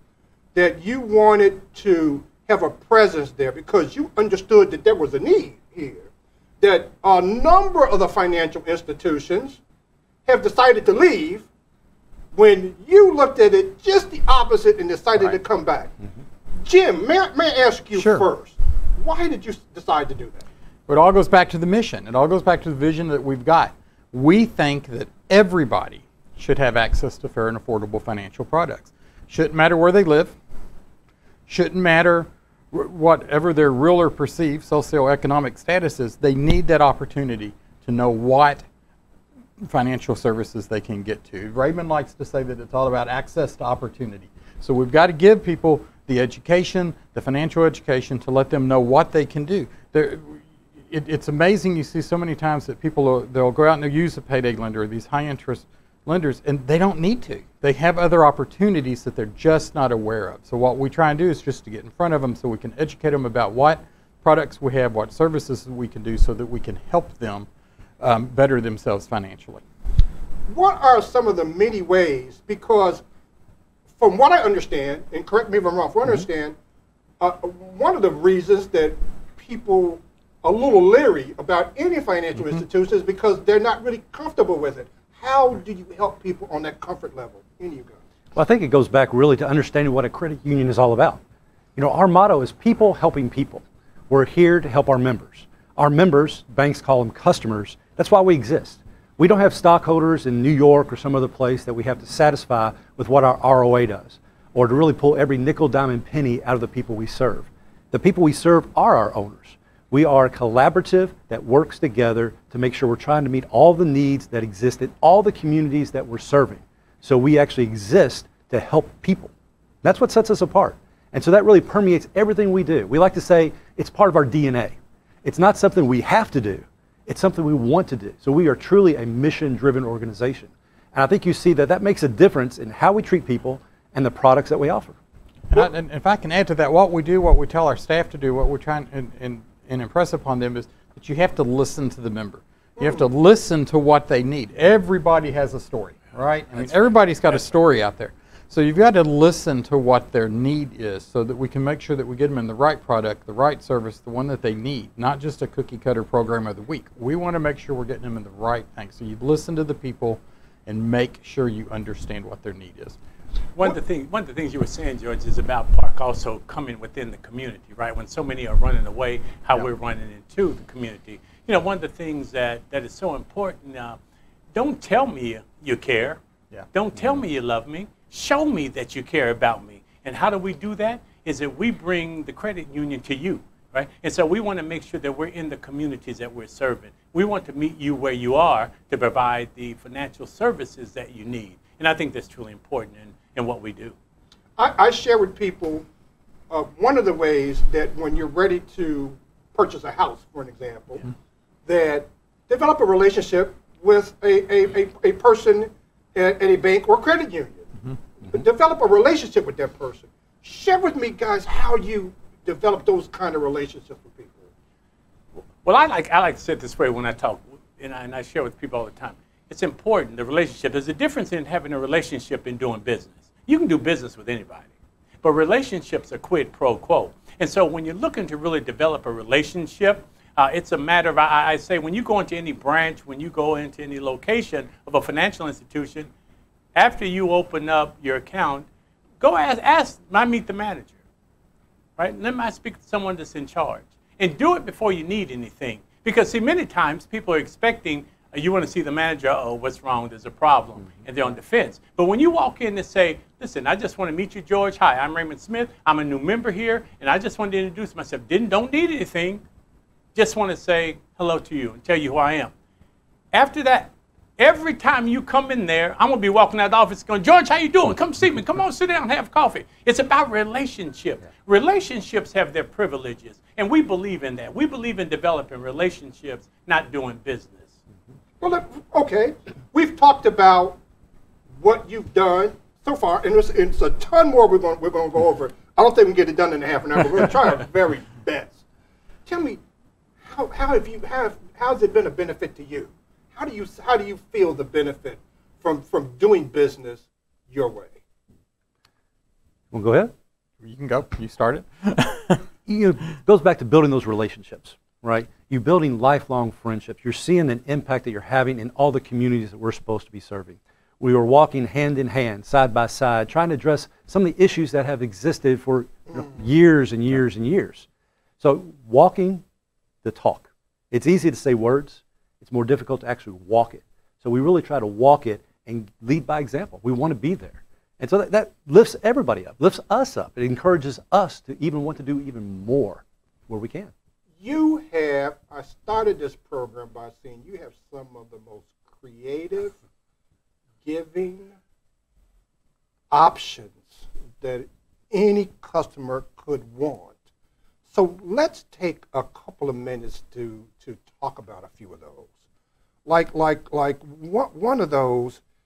That you wanted to have a presence there because you understood that there was a need here. That a number of the financial institutions have decided to leave when you looked at it just the opposite and decided right. to come back. Mm-hmm. Jim, may I, may I ask you sure. first, why did you decide to do that? It all goes back to the mission. It all goes back to the vision that we've got. We think that everybody should have access to fair and affordable financial products. Shouldn't matter where they live. Shouldn't matter whatever their real or perceived socioeconomic status is, they need that opportunity to know what financial services they can get to. Raymond likes to say that it's all about access to opportunity. So we've got to give people the education, the financial education, to let them know what they can do. It, it's amazing you see so many times that people will, they'll go out and use a payday lender, these high interest lenders, and they don't need to. They have other opportunities that they're just not aware of. So what we try and do is just to get in front of them so we can educate them about what products we have, what services we can do so that we can help them um, better themselves financially. What are some of the many ways? Because from what I understand, and correct me if I'm wrong, from what I understand, uh, one of the reasons that people are a little leery about any financial institution is because they're not really comfortable with it. How do you help people on that comfort level? in guys? Well, I think it goes back really to understanding what a credit union is all about. You know, our motto is people helping people. We're here to help our members. Our members, banks call them customers, that's why we exist. We don't have stockholders in New York or some other place that we have to satisfy with what our ROA does or to really pull every nickel, dime, and penny out of the people we serve. The people we serve are our owners. We are a collaborative that works together to make sure we're trying to meet all the needs that exist in all the communities that we're serving. So we actually exist to help people. That's what sets us apart. And so that really permeates everything we do. We like to say it's part of our DNA. It's not something we have to do, it's something we want to do. So we are truly a mission driven organization. And I think you see that that makes a difference in how we treat people and the products that we offer. And, I, and if I can add to that, what we do, what we tell our staff to do, what we're trying and, and, and impress upon them is that you have to listen to the member. You have to listen to what they need. Everybody has a story, right? I mean, everybody's got a story out there. So you've got to listen to what their need is so that we can make sure that we get them in the right product, the right service, the one that they need, not just a cookie cutter program of the week. We want to make sure we're getting them in the right thing. So you listen to the people and make sure you understand what their need is. One of the things, one of the things you were saying, George, is about Also coming within the community, right? When so many are running away, how Yeah. we're running into the community. You know, one of the things that, that is so important. Uh, don't tell me you care. Yeah. Don't tell me you love me. Show me that you care about me. And how do we do that? Is that we bring the credit union to you, right? And so we want to make sure that we're in the communities that we're serving. We want to meet you where you are to provide the financial services that you need. And I think that's truly important in, in what we do. I, I share with people uh, one of the ways that when you're ready to purchase a house, for an example, that develop a relationship with a, a, a, a person at, at a bank or credit union. But develop a relationship with that person. Share with me, guys, how you develop those kind of relationships with people. Well, I like I like to say it this way when I talk, and I, and I share with people all the time. It's important the relationship. There's a difference in having a relationship and doing business. You can do business with anybody, but relationships are quid pro quo. And so when you're looking to really develop a relationship, uh, it's a matter of I, I say when you go into any branch, when you go into any location of a financial institution, after you open up your account, go ask ask I meet the manager right? Let me speak to someone that's in charge. And do it before you need anything. Because, see, many times people are expecting, uh, you want to see the manager, oh, what's wrong? There's a problem. And they're on defense. But when you walk in and say, listen, I just want to meet you, George. Hi, I'm Raymond Smith. I'm a new member here, and I just wanted to introduce myself. Didn't, don't need anything. Just want to say hello to you and tell you who I am. After that, every time you come in there, I'm gonna be walking out of the office going, George, how you doing? Come see me. Come on, sit down, have coffee. It's about relationships. Relationships have their privileges, and we believe in that. We believe in developing relationships, not doing business. Mm-hmm. Well, okay, we've talked about what you've done so far, and there's, it's a ton more we're going we're going to go over. I don't think we can get it done in a half an hour, but we're going to try our very best. Tell me, how, how have you have how's it been a benefit to you? How do you how do you feel the benefit from from doing business your way? Well, go ahead. You can go. You start it. you know, it goes back to building those relationships, right? You're building lifelong friendships. You're seeing an impact that you're having in all the communities that we're supposed to be serving. We were walking hand in hand, side by side, trying to address some of the issues that have existed for you know, years and years and years. So, walking the talk. It's easy to say words, it's more difficult to actually walk it. So, we really try to walk it and lead by example. We want to be there. And so that, that lifts everybody up, lifts us up. It encourages us to even want to do even more where we can. You have I started this program by saying you have some of the most creative, giving options that any customer could want. So let's take a couple of minutes to to talk about a few of those. Like like like one one of those